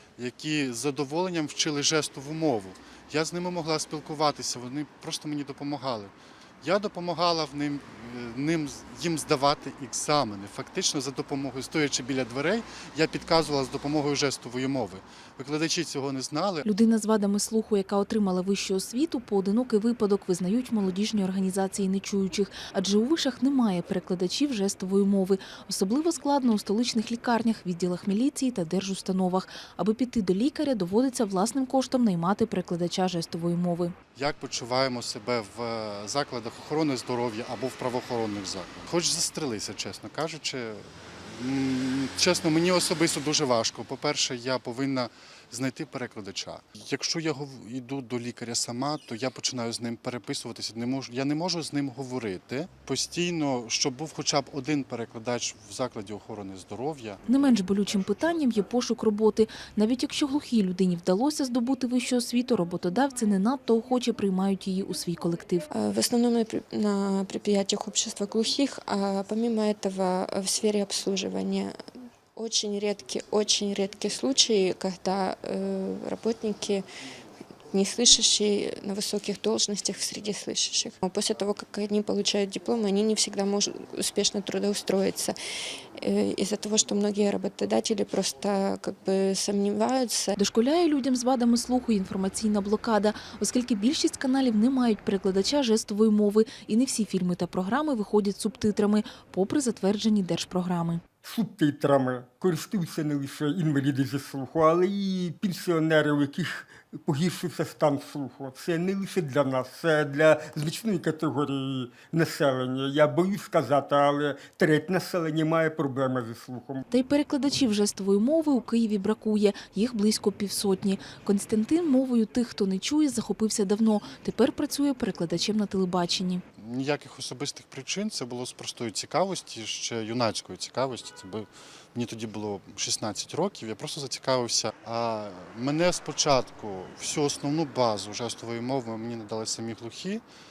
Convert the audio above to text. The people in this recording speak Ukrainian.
які з задоволенням вчили жестову мову. Я з ними могла спілкуватися, вони просто мені допомагали. Я допомагала в ним, е, ним їм здавати екзамени. Фактично, за допомогою, стоячи біля дверей, я підказувала з допомогою жестової мови. Викладачі цього не знали. Людина з вадами слуху, яка отримала вищу освіту, поодинокий випадок визнають молодіжні організації нечуючих, адже у вишах немає перекладачів жестової мови. Особливо складно у столичних лікарнях, відділах міліції та держустановах. Аби піти до лікаря, доводиться власним коштом наймати перекладача жестової мови. Як почуваємо себе в е, закладах охорони здоров'я або в правоохоронних закладах? Хоч застрелися, чесно кажучи. Чесно, мені особисто дуже важко. По-перше, я повинна знайти перекладача. Якщо я йду до лікаря сама, то я починаю з ним переписуватися. Не можу, я не можу з ним говорити постійно, щоб був хоча б один перекладач в закладі охорони здоров'я. Не менш болючим питанням є пошук роботи. Навіть якщо глухій людині вдалося здобути вищу освіту, роботодавці не надто охоче приймають її у свій колектив. Е, в основному на предприятиях общества глухих, а помимо цього в сфері обслуговування Очень редкие, очень редкие случаи, когда э, работники не слышащие на высоких должностях в среде слышащих. После того, как они получают диплом, они не всегда могут успешно трудоустроиться. Э, из-за того, что многие работодатели просто как бы сомневаються. Дошкуляє людям з вадами слуху інформаційна блокада, оскільки більшість каналів не мають перекладача жестової мови, і не всі фільми та програми виходять субтитрами, попри затверджені держпрограми субтитрами користуються не лише інваліди зі слуху, але і пенсіонери, у яких погіршився стан слуху. Це не лише для нас, це для значної категорії населення. Я боюсь сказати, але треть населення має проблеми зі слухом. Та й перекладачів жестової мови у Києві бракує. Їх близько півсотні. Константин мовою тих, хто не чує, захопився давно. Тепер працює перекладачем на телебаченні. Ніяких особистих причин. Це було з простої цікавості, ще юнацької цікавості. Це би мені тоді було 16 років. Я просто зацікавився. А мене спочатку всю основну базу жестової мови мені надали самі глухі,